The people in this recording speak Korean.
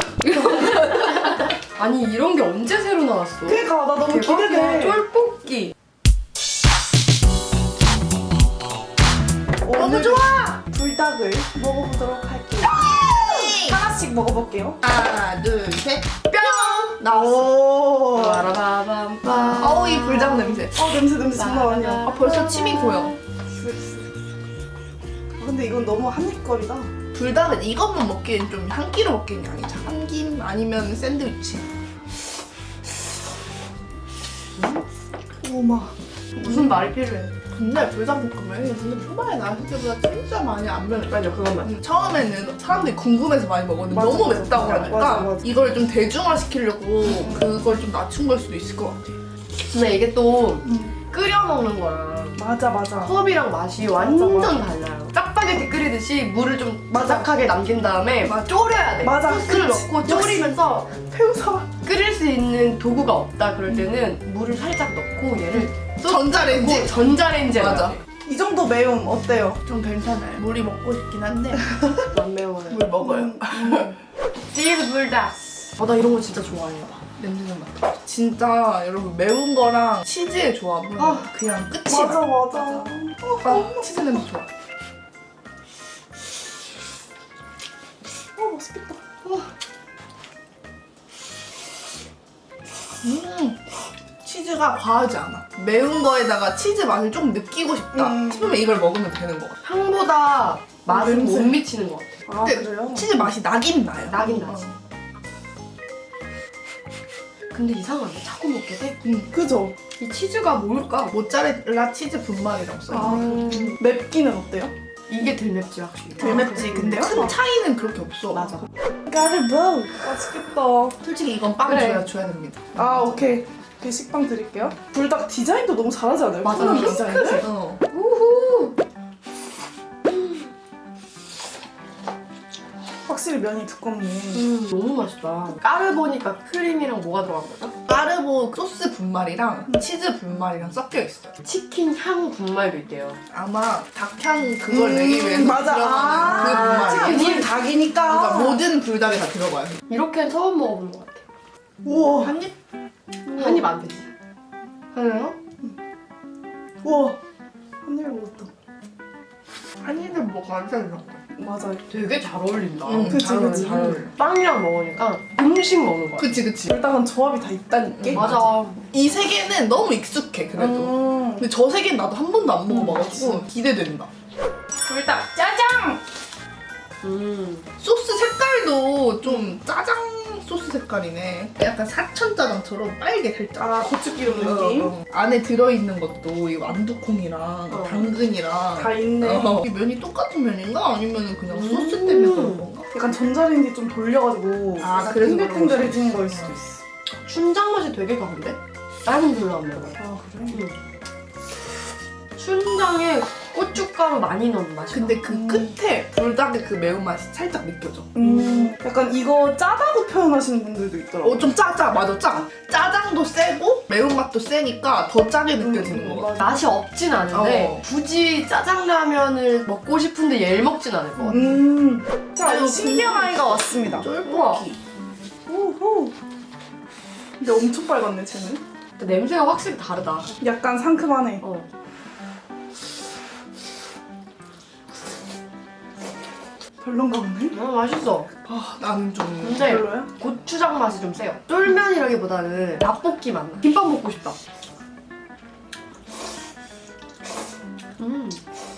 아니 이런 게 언제 새로 나왔어? 그니까 나 너무 대박이야. 기대돼. 쫄볶이. 너무 오늘 좋아. 불닭을 먹어보도록 할게요. 하나씩 먹어볼게요. 하나 둘 셋. 뿅. 나왔어. 오. 빠라바밤빰. 어우 이 불닭 냄새. 어 냄새 냄새 장난 아니야. 아 벌써 침이 고여. 근데 이건 너무 한입거리다. 불닭은 이것만 먹기엔 좀 한 끼로 먹기엔 양이 작아. 한김 아니면 샌드위치. 오마. 무슨 말이 필요해? 근데 불닭볶음면이 근데 초반에 나왔을 때보다 진짜 많이 안 맵다. 맞아 그것만. 음, 처음에는 사람들이 궁금해서 많이 먹었는데 맞아, 너무 맞아. 맵다고 맞아, 하니까 맞아, 맞아. 이걸 좀 대중화 시키려고 그걸 좀 낮춘 걸 수도 있을 것 같아. 근데 이게 또 음. 끓여 먹는 거랑 맞아 맞아. 컵이랑 맛이 완전 맞아. 달라요. 짜파게티 끓이듯이 물을 좀 맞아. 바삭하게 남긴 다음에 졸여야 돼. 맞아. 소스를 그치. 넣고 졸이면서 태우사. 끓일 수 있는 도구가 없다 그럴 때는 물을 살짝 넣고 얘를 전자레인지. 전자레인지에 맞아. 넣어야 돼. 이 정도 매움 어때요? 좀 괜찮아요. 물이 먹고 싶긴 한데 안 매워요. 물 먹어요. 음. 치즈 불닭. 어, 나 이런 거 진짜 좋아해요. 냄새 좀 맡아. 진짜 여러분 매운 거랑 치즈의 조합은 아. 그냥 끝이야. 맞아 맞아. 아, 치즈 냄새 좋아. 맛있겠다. 음. 치즈가 과하지 않아. 매운 거에다가 치즈 맛을 좀 느끼고 싶다 음. 싶으면 이걸 먹으면 되는 거 같아. 향보다 맛은 냄새. 못 미치는 것 같아. 아 근데 그래요? 치즈 맛이 나긴 나요. 나긴 나지. 어. 근데 이상하네. 자꾸 먹게 돼. 음. 그죠? 이 치즈가 뭘까? 모짜렐라 치즈 분말이라고 써. 아 맵기는 어때요? 이게 덜 맵지 확실히. 덜 맵지 근데요? 큰 차이는 그렇게 없어. 맞아. 까르보. 맛있겠다. 솔직히 이건 빵 그래. 줘야 줘야 됩니다. 아 오케이. 오케이 식빵 드릴게요. 불닭 디자인도 너무 잘하지 않아요? 맞아. 푸른 디자인을? 어. 우후. 확실히 면이 두껍네. 음 너무 맛있다. 까르보니까 크림이랑 뭐가 들어간 거죠? 까르보 소스 분말이랑 치즈 분말이랑 섞여 있어요. 치킨 향 분말도 있대요. 아마 닭향 그걸 음, 내기 위해서 맞아. 들어가는 아, 그 분말이에요. 치킨 닭이니까. 그러니까 모든 불닭에 다 들어가요. 이렇게는 처음 먹어보는 것 같아. 우와. 한 입? 한 입 안 되지. 하나요? 우와. 한 입에 먹었다. 한 입은 뭐 감사해요. 맞아요. 되게 잘 어울린다. 응, 그치, 잘 어울려, 그치. 잘 어울려. 빵이랑 먹으니까 음식 먹는 거야. 그치 그치. 불닭은 조합이 다 있다니까. 음, 맞아. 이세 개는 너무 익숙해 그래도. 음. 근데 저세 개는 나도 한 번도 안 먹어봐가지고 음, 기대된다. 불닭 짜장. 음. 소스 색깔도 좀 짜장 소스 색깔이네. 약간 사천 짜장처럼 빨개 살짝. 아 고추기름 어, 느낌. 어. 안에 들어있는 것도 이 완두콩이랑 어. 당근이랑 다 있네. 어. 이 면이 똑같은 면인가? 아니면 그냥 음. 소스 때문에 그런 건가? 약간 전자레인지 좀 돌려가지고 아, 약간 그래서 그런 거일 거지. 수도 있어. 춘장 맛이 되게 강한데? 나는 별로 안 매워. 아 그래? 음. 춘장에 고춧가루 많이 넣은 맛이. 근데 그 음. 끝에 불닭의 그 매운맛이 살짝 느껴져. 음. 약간 이거 짜다고 표현하시는 분들도 있더라고. 어, 좀 짜짜. 맞아, 짜. 짜장도 세고 매운맛도 세니까 더 짜게 느껴지는 음, 거 같아. 맛이 없진 않은데 어. 굳이 짜장라면을 먹고 싶은데 얘를 먹진 않을 것 같아. 음. 자, 신기한 아이가 왔습니다. 쫄볶이. 근데 엄청 빨갛네, 쟤는. 근데 냄새가 확실히 다르다. 약간 상큼하네. 어. 별론가 보네. 어, 맛있어. 아, 나는 좀. 근데 별로야? 고추장 맛이 좀 세요. 쫄면이라기보다는 라볶이 맛 나. 김밥 먹고 싶다. 음.